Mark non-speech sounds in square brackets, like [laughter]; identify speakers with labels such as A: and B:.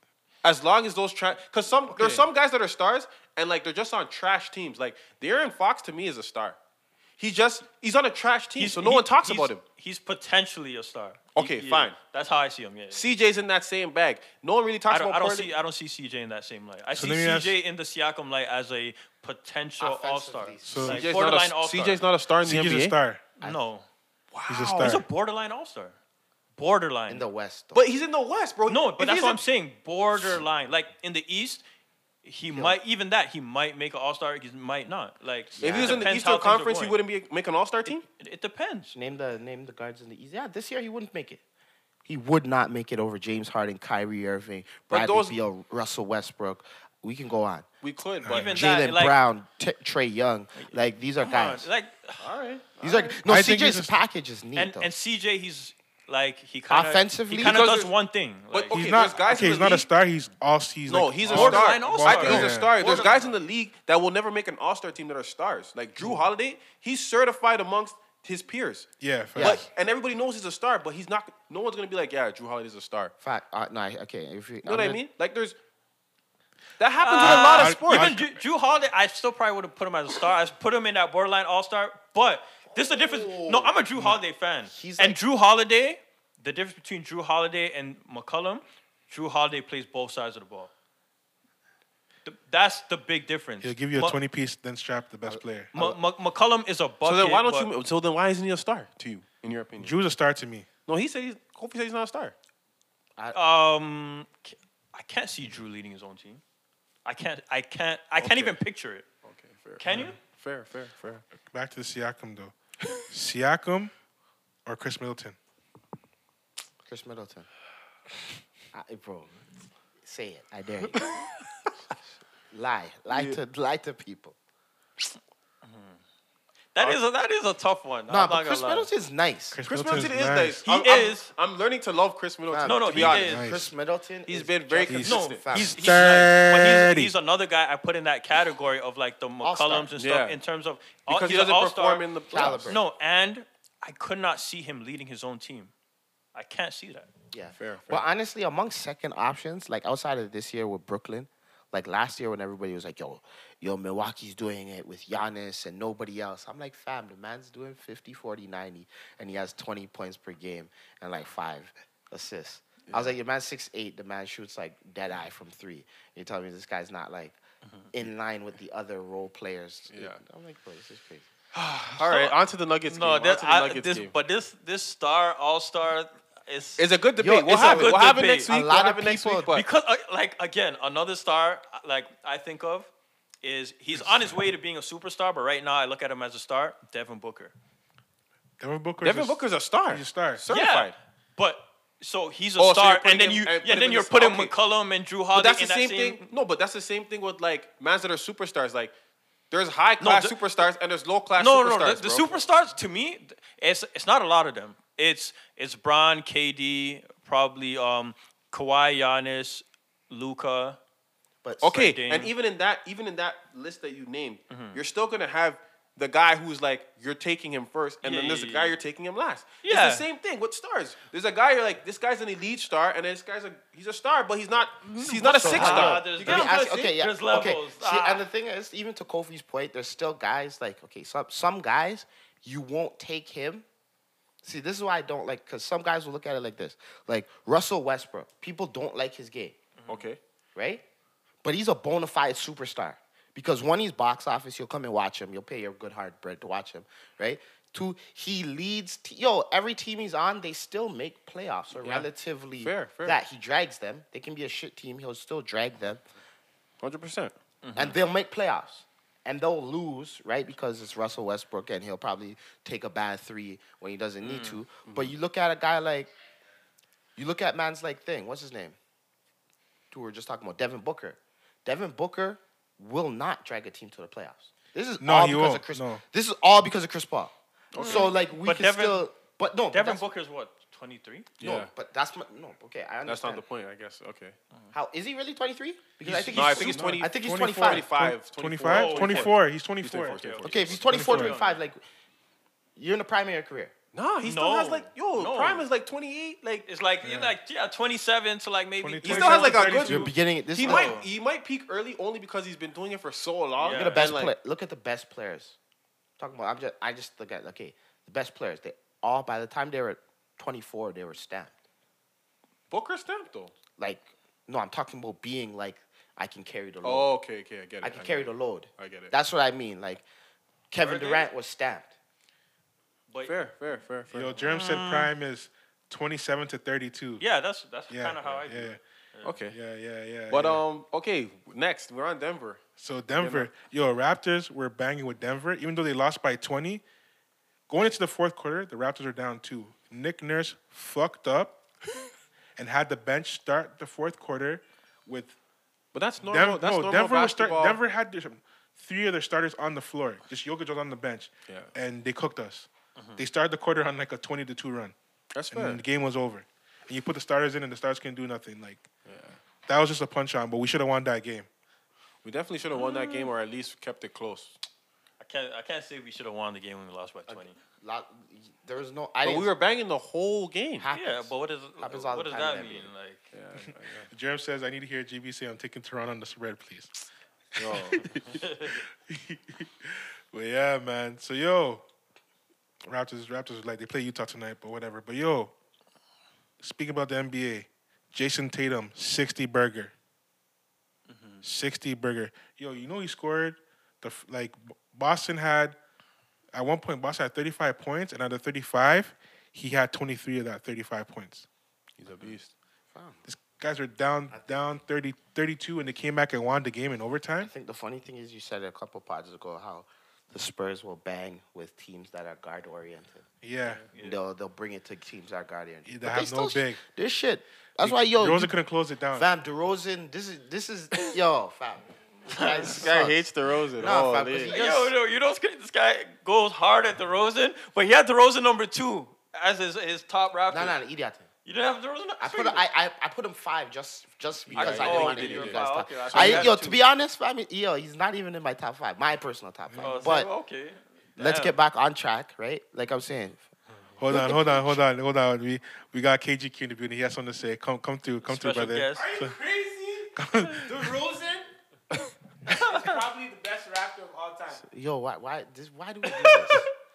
A: As long as those trash, because some there's some guys that are stars and like they're just on trash teams. Like De'Aaron Fox to me is a star. He just he's on a trash team, so no
B: he-
A: one talks
B: he's-
A: about him.
B: He's potentially a star.
A: Okay,
B: Yeah,
A: fine.
B: That's how I see him. Yeah. yeah.
A: CJ's in that same bag. No one really talks
B: I don't,
A: about.
B: I don't
A: Portland.
B: see I don't see CJ in that same light. I see
C: let me ask-
B: CJ in the Siakam light as a potential all star.
D: Offensively.
C: So-
B: like
A: CJ's not, a,
B: borderline all star.
A: CJ's not a star in the
C: CJ's
A: NBA.
C: a star.
B: no.
C: He's a
A: Wow.
C: star.
B: He's a borderline all star. Borderline.
D: In the West though.
A: But he's in the West, bro.
B: no,
A: If
B: but that's
A: he's
B: what
A: in-
B: I'm saying. Borderline. Like in the East, he might even that he might make an all star. He might not. Like
A: If he was in the
B: depends how
A: Eastern
B: things are
A: Conference, he
B: going.
A: wouldn't be make an All Star team.
B: It, it depends.
D: Name the name the guards in the East. Yeah, this year he wouldn't make it. He would not make it over James Harden, Kyrie Irving,
A: But
D: Bradley
A: those-
D: Beal, Russell Westbrook. We can go on.
A: We could, but
B: Even- And that,
D: Jalen
B: like-
D: Brown, T- Trey Young, like these are guys.
B: Like
A: all right.
D: these are no
C: I think
D: CJ's
C: it's just-
D: package is neat
B: and
D: though.
B: and CJ, he's like he kind of
D: Offensively?
B: He kind of
A: Because
B: does
A: there's-
B: one thing. Like,
A: okay,
C: He's
A: there's
C: not.
A: guys in
C: Okay,
A: the
C: he's not a
A: league-
C: star. He's all. He's
A: No,
C: like,
A: he's a
C: all-
A: star.
B: Borderline all-star.
A: I think he's a
C: Yeah.
A: star. There's
B: Borderline.
A: guys in the league that will never make an All Star team that are stars. Like Drew Holiday, he's certified amongst his peers.
C: Yeah,
D: Yes.
A: But and everybody knows he's a star, but he's not. No one's gonna be like, yeah, Drew Holiday's a star.
D: Fact, uh, no, I- okay. If you,
A: You know what I mean? Like there's that happens with a lot
B: Uh,
A: of sports.
B: Even Drew, Drew Holiday, I still probably would have put him as a star. I put him in that borderline All Star, but this is the difference. No, I'm a Drew Holiday fan,
D: He's
B: and
D: like-
B: Drew Holiday. The difference between Drew Holiday and McCullum, Drew Holiday plays both sides of the ball. Th- that's the big difference.
C: He'll give you a
B: Ma-
C: 20 piece, then strap the
A: Uh,
C: best player.
B: Ma- Ma- McCollum is a bucket.
A: So then why
B: but-
A: don't you? So then why isn't he a star to you in your opinion?
C: Drew's a star to me.
A: No, he said he's. Kofi said he's not a star.
B: Um, c- I can't see Drew leading his own team. I can't. I can't. I can't
A: Okay.
B: even picture it.
A: Okay, fair.
B: Can you?
A: Fair, fair, fair.
C: Back to the Siakam though. Siakam or Chris Middleton?
D: Chris Middleton. I, bro, say it. I dare you. lie, lie to lie to people.
B: That is a, that is a tough one.
D: nah,
B: I'm not
D: but
B: gonna
D: Chris
B: lie.
D: Middleton's nice. Chris,
A: Chris Middleton is
C: nice.
A: nice.
B: He
A: I'm- I'm-
B: is.
A: I'm, learning to love Chris Middleton.
D: No, no,
A: to be
B: he is.
A: honest.
D: Middleton.
A: He's
D: is
A: been very
D: just as
A: consistent.
B: No,
D: fast.
B: he's, he's, nice, but he's,
C: Thirty.
B: he's another guy I put in that category of like the
D: All-star.
B: McCollums and stuff
A: Yeah.
B: in terms of all-
A: Because he
B: he's an
A: doesn't
B: all-star.
A: perform in the playoffs.
D: Caliber.
B: No, and I could not see him leading his own team. I can't see that.
D: Yeah.
A: Fair, fair.
D: Well, honestly, among second options, like outside of this year with Brooklyn, like last year when everybody was like, yo, yo, Milwaukee's doing it with Giannis and nobody else. I'm like, fam, the man's doing 50, 40, 90, and he has 20 points per game and like five assists. I was like, your man's 6'8, the man shoots like dead eye from three. You're telling me this guy's not like in line with the other role players.
A: Mm-hmm. Yeah.
D: I'm like, bro, this is crazy.
A: All right, on to the Nuggets game.
B: No,
A: on
B: that,
A: to the
B: I,
A: Nuggets
B: this,
A: game.
B: but this this star all star is
A: It's a good debate.
D: it's
A: We'll
D: a
A: have
B: good
A: it. We'll have it
B: debate.
A: next week.
D: A
A: We'll
D: lot
A: have
D: of
A: it next
D: people-
A: week. But
B: because uh, like again another star uh, like I think of is he's on his way to being a superstar, but right now I look at him as a star. Devin Booker.
C: Devin Booker.
A: Devin Booker's a star.
C: He's a star.
A: Certified.
B: Yeah, but so he's a
A: Oh, so
B: star,
A: you're putting
B: and then
A: him-
B: you
A: and
B: yeah,
A: putting him
B: then
A: in
B: you're
A: the-
B: putting
A: okay.
B: McCollum and Drew
A: But
B: Holiday
A: that's the
B: in that
A: same thing. No, but that's the same thing with like mans that are superstars. Like there's high class
B: the-
A: superstars and there's low class
B: No,
A: superstars.
B: no, no, the, the
A: bro.
B: superstars to me, th- it's it's not a lot of them. It's it's Bron, KD, probably um Kawhi, Giannis, Luca.
D: But
A: Okay,
B: Dame.
A: and even in that, even in that list that you named,
B: Mm-hmm.
A: you're still gonna have the guy who's like you're taking him first, and
B: Yeah,
A: then
B: yeah,
A: there's
B: yeah,
A: a guy
B: yeah.
A: you're taking him last.
B: Yeah.
A: It's the same thing with stars. There's a guy you're like, this guy's an elite star, and this guy's a he's a star, but he's not
B: Mm-hmm.
A: he's not a
B: So
A: six
B: how-
A: star.
B: there's
A: You
B: that.
D: Let
A: get
D: me
A: what I'm
D: ask-
A: trying to
D: okay,
A: say?
D: yeah.
B: There's
D: okay.
B: levels.
D: See,
B: Ah.
D: and the thing is, even to Kofi's point, there's still guys like okay, some some guys you won't take him. See, this is why I don't like because some guys will look at it like this, like Russell Westbrook. People don't like his game,
A: Okay.
D: right? But he's a bona fide superstar because one, he's box office. You'll come and watch him. You'll pay your good hard bread to watch him, right? Two, he leads. T- Yo, every team he's on, they still make playoffs or relatively
A: Fair, fair.
D: that he drags them. They can be a shit team. He'll still drag them
A: Hundred percent.
D: and they'll make playoffs. And they'll lose, right? Because it's Russell Westbrook and he'll probably take a bad three when he doesn't need
A: Mm.
D: to.
A: Mm-hmm.
D: But you look at a guy like, you look at man's like thing, what's his name? Who we were just talking about, Devin Booker. Devin Booker will not drag a team to the playoffs. This is
C: No,
D: all
C: he
D: because
C: won't.
D: of Chris
C: No.
D: This is all because of Chris Paul. So like we
B: But
D: can
B: Devin-
D: still but no but
B: Devin
D: that's-
B: Booker's what twenty three.
D: no,
A: Yeah.
D: but that's my, no, okay, I understand.
A: That's not the point, I guess. Okay.
D: How is he really 23? Because I think
A: no,
D: he's
A: I think he's
D: super-
A: 20
D: I think he's
C: 24.
D: 25.
A: 25,
C: 25?
A: 24.
C: 24. He's 24.
A: He's 24,
D: Okay, if he's 24, 25, like you're in the prime of your career.
A: Nah, he
B: No.
A: still has like yo,
B: No.
A: prime is like twenty eight. Like
B: It's like you're like yeah, twenty seven to like maybe.
C: 22.
A: he still has like a
C: 27,
A: good.
D: You're beginning at this.
A: He
D: level.
A: might he might peak early only because he's been doing it for so long.
B: Yeah.
D: Look at the best
A: And, like,
D: play- Look at the best players. Talking about, I'm just, I just look at okay, the best players. They all by the time they were 24, they were stamped.
A: Booker stamped though.
D: Like, no, I'm talking about being like I can carry the load.
A: Oh, okay, okay, I get it.
D: I can
A: get
D: carry
A: it.
D: the load.
A: I get it.
D: That's what I mean. Like, Kevin
B: Were they?
D: Durant was stamped.
B: But
A: Fair, fair, fair, fair.
C: Yo, Jerem said prime is 27 to 32.
B: yeah, that's that's
C: Yeah,
B: kind of how I
C: yeah,
B: do. it.
A: okay.
C: yeah, yeah, yeah.
A: But
C: yeah.
A: um, okay. Next, we're on Denver.
C: so Denver, yo, Raptors were banging with Denver, even though they lost by 20. Going into the fourth quarter, the Raptors are down two. Nick Nurse fucked up and had the bench start the fourth quarter with
A: But that's normal.
C: Denver.
A: that's
C: no,
A: normal
C: Denver was start,
A: basketball.
C: Denver had their- three of their starters on the floor. Just Jokic was on the bench,
A: Yeah. Mm-hmm.
C: and they cooked us. They started the quarter on like a 20 to two run.
A: That's
C: and
A: fair.
C: then the game was over. And you put the starters in, and the starters couldn't do nothing. Like that was just a punch on, but we should have won that game.
A: We definitely should have won that game, or at least kept it close.
B: I can't I can't say we should have won the game when we lost by twenty.
D: Lot, there was no. I
A: But
D: didn't.
A: we were banging the whole game.
D: happens.
B: Yeah, but what does
D: Happens all
B: what
D: the
B: does
D: time in
B: that
D: NBA.
B: mean? Like
C: Jerem says, "I need to hear GB say I'm taking Toronto on the spread, please."
A: Yo,
C: But yeah, man. So yo, Raptors, Raptors like they play Utah tonight, but whatever. But yo,
D: Mm-hmm.
C: speaking about the NBA, Jason Tatum, 60 burger. sixty burger. Yo, you know he scored. The f- like B- Boston had at one point Boston had thirty five points, and out of thirty five, he had twenty three of that thirty five points.
A: He's a beast.
C: These guys were down down 30, 32, and they came back and won the game in
D: I
C: overtime.
D: think the funny thing is you said a couple pods ago how the Spurs will bang with teams that are guard oriented.
C: Yeah,
D: They'll they'll bring it to teams that are guard
C: Yeah,
D: oriented.
C: they have no big.
D: This shit. That's why yo,
C: DeRozan
D: you-
C: couldn't close it down.
D: fam DeRozan. This is this is [laughs] yo, fam.
A: [laughs] This guy hates the rose at
D: Nah,
A: all.
D: fam, 'cause he
A: yeah.
D: just-
B: Yo, yo, you know this guy- this guy goes hard at DeRozan, but he had DeRozan number two as his, his top rapper.
D: No, no, idiot.
B: You didn't have DeRozan.
D: I put I, I I put him five just just because I,
A: oh,
D: didn't
A: you
D: want
A: did,
D: to
A: you
D: give you
A: did.
D: guys
B: Oh,
D: time.
B: okay, I see. You
D: I,
B: had
D: yo,
B: two.
D: to be honest, fam, yo, he's not even in my top five, my personal top five.
B: Oh, so,
D: but
B: okay.
D: let's
B: Damn.
D: get back on track, right? Like I'm saying,
C: Hold on, hold on, hold on, hold on. We we got KGQ in the building. He has something to say. Come come through, come through,
B: Special
C: brother. [laughs]
B: guest.
E: Probably the best rapper of all time.
D: yo, why why this why do we do this?